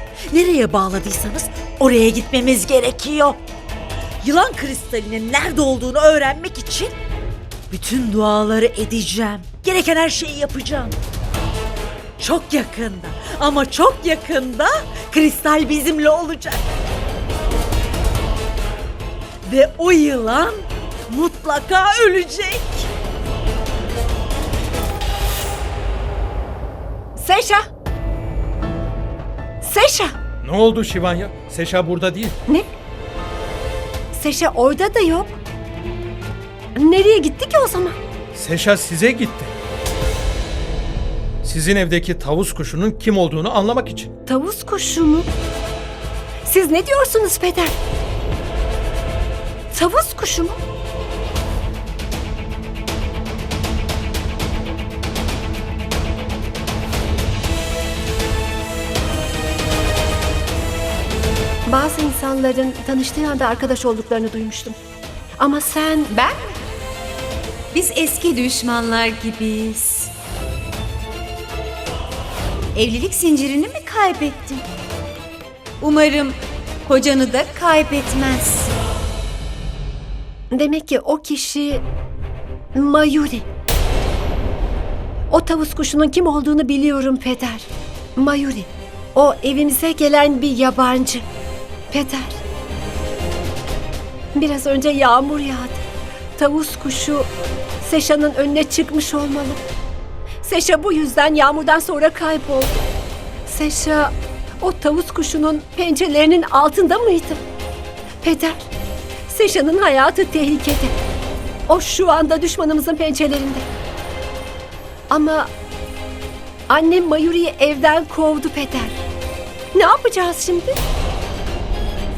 nereye bağladıysanız oraya gitmemiz gerekiyor. Yılan kristalinin nerede olduğunu öğrenmek için bütün duaları edeceğim. Gereken her şeyi yapacağım. Çok yakında ama çok yakında kristal bizimle olacak. Ve o yılan mutlaka ölecek. Seşa! Seşa! Ne oldu Şivanya? Seşa burada değil. Ne? Seşa orada da yok. Nereye gitti ki o zaman? Seşa size gitti. Sizin evdeki tavus kuşunun kim olduğunu anlamak için. Tavus kuşu mu? Siz ne diyorsunuz peder? Tavus kuşu mu? Bazı insanların tanıştığı anda arkadaş olduklarını duymuştum. Ama sen... Ben? Biz eski düşmanlar gibiyiz. Evlilik zincirini mi kaybettin? Umarım kocanı da kaybetmez. Demek ki o kişi Mayuri. O tavus kuşunun kim olduğunu biliyorum peder. Mayuri. O evimize gelen bir yabancı. Peder. Biraz önce yağmur yağdı. Tavus kuşu Seşa'nın önüne çıkmış olmalı. Seşa bu yüzden yağmurdan sonra kayboldu. Seşa o tavus kuşunun pençelerinin altında mıydı? Peder, Seşa'nın hayatı tehlikede. O şu anda düşmanımızın pençelerinde. Ama annem Mayuri'yi evden kovdu peder. Ne yapacağız şimdi?